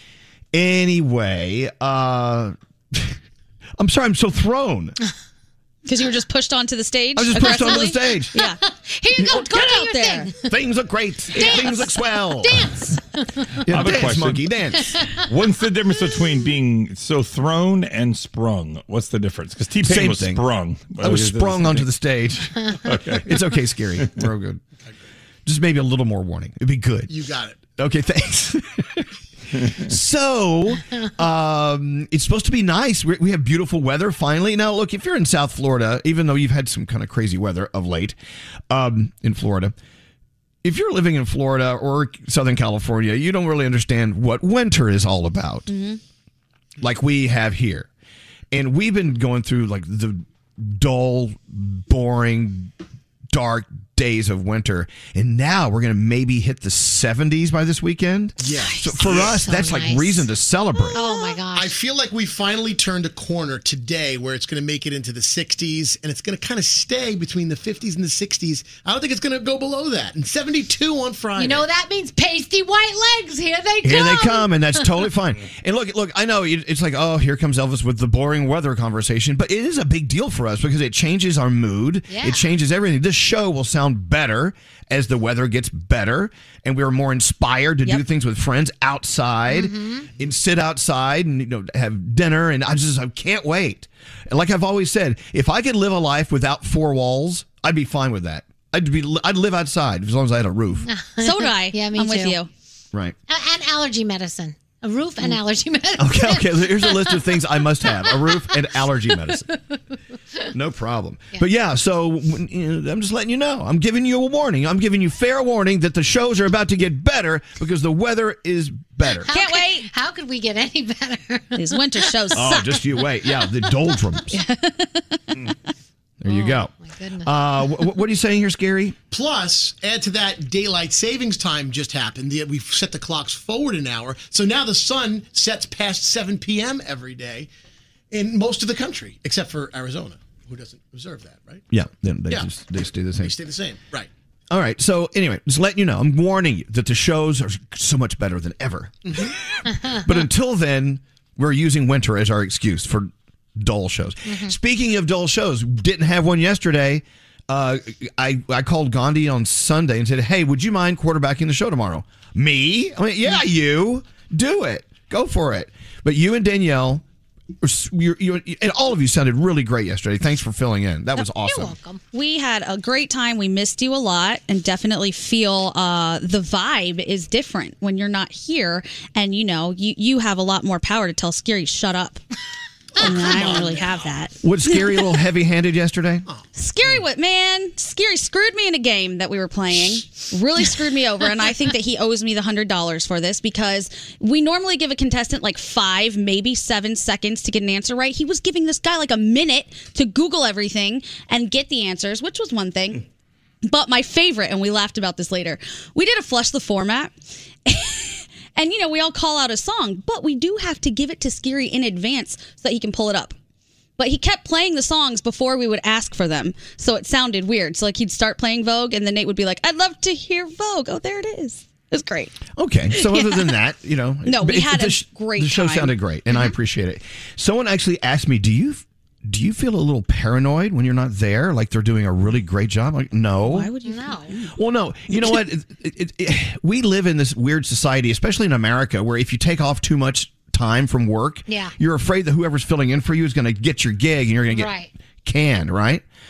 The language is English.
Anyway, uh, I'm sorry. I'm so thrown. Because you were just pushed onto the stage. I was just pushed onto the aggressively? stage. Yeah. Here you go. Go do out your there. Things look great. Things look swell. Dance. I Yeah, have a dance, question. monkey, dance. What's the difference between being so thrown and sprung? What's the difference? Because T Pain Same was thing. sprung. I was sprung onto the stage. Okay. It's okay, scary. We're all good. Just maybe a little more warning. It'd be good. You got it. Okay, thanks. so, um, it's supposed to be nice. we we have beautiful weather finally. Now, look, if you're in South Florida, even though you've had some kind of crazy weather of late um, in Florida, if you're living in Florida or Southern California, you don't really understand what winter is all about like we have here. And we've been going through like the dull, boring, dark days of winter. And now we're going to maybe hit the 70s by this weekend. Yeah. So for us, So that's nice. like reason to celebrate. Oh my gosh. I feel like we finally turned a corner today where it's going to make it into the 60s and it's going to kind of stay between the 50s and the 60s. I don't think it's going to go below that. And 72 on Friday. You know that means pasty white legs. Here they Here come. they come, and that's totally fine. And look, look, I know it- it's like, oh, here comes Elvis with the boring weather conversation, but it is a big deal for us because it changes our mood. Yeah. It changes everything. This show will sound better as the weather gets better, and we're more inspired to do Yep. things with friends outside Mm-hmm. Mhm. and sit outside and you know have dinner. And I just I can't wait. And like I've always said, if I could live a life without four walls, I'd be fine with that. I'd be I'd live outside as long as I had a roof. So do I. yeah, me I'm too. with you. Right. A- and allergy medicine. A roof and allergy medicine. Okay, okay. Here's a list of things I must have: a roof and allergy medicine. No problem. But yeah, so when- you know, I'm just letting you know. I'm giving you a warning. I'm giving you fair warning that the shows are about to get better because the weather is better. Can't wait. How could we get any better? These winter shows Oh, suck. just you wait. Yeah, the doldrums. There you go. goodness. Uh, wh- what are you saying here, Scary? Plus, add to that, daylight savings time just happened. The- We've set the clocks forward an hour. So now the sun sets past 7 p.m. every day in most of the country, except for Arizona, who doesn't observe that, right? Yeah, they, they Yeah. just they stay the same. They stay the same. Right. All right. So anyway, just letting you know, I'm warning you that the shows are so much better than ever. Uh-huh. Uh-huh. but until then, we're using winter as our excuse for dull shows. Speaking of dull shows, didn't have one yesterday. Uh, I I called Gandhi on Sunday and said, "Hey, would you mind quarterbacking the show tomorrow?" Me? I mean, yeah, you do it. Go for it. But you and Danielle, were s- you're, you're, and all of you sounded really great yesterday. Thanks for filling in. That was awesome. We had a great time. We missed you a lot and definitely feel uh, the vibe is different when you're not here. And, you know, you, you have a lot more power to tell Scary, shut up. And I don't really have that. What scary little heavy-handed yesterday? Scary what man? Scary screwed me in a game that we were playing. Really screwed me over, and I think that he owes me the hundred dollars for this because we normally give a contestant like five, maybe seven seconds to get an answer right. He was giving this guy like a minute to Google everything and get the answers, which was one thing. But my favorite, and we laughed about this later, we did a flush the format. And you know, we all call out a song, but we do have to give it to Skiri in advance so that he can pull it up. But he kept playing the songs before we would ask for them. So it sounded weird. So like he'd start playing Vogue and then Nate would be like, I'd love to hear Vogue. Oh, there it is. It was great. Okay. So other Yeah. than that, you know, No, we it- had the a sh- great The show time. Mm-hmm. sounded great, and I appreciate it. Someone actually asked me, "Do you do you feel a little paranoid when you're not there? Like they're doing a really great job?" Like, no. would you know? Well, no. You know what? It, it, it, we live in this weird society, especially in America, where if you take off too much time from work, Yeah. you're afraid that whoever's filling in for you is going to get your gig and you're going to get Right. canned, right?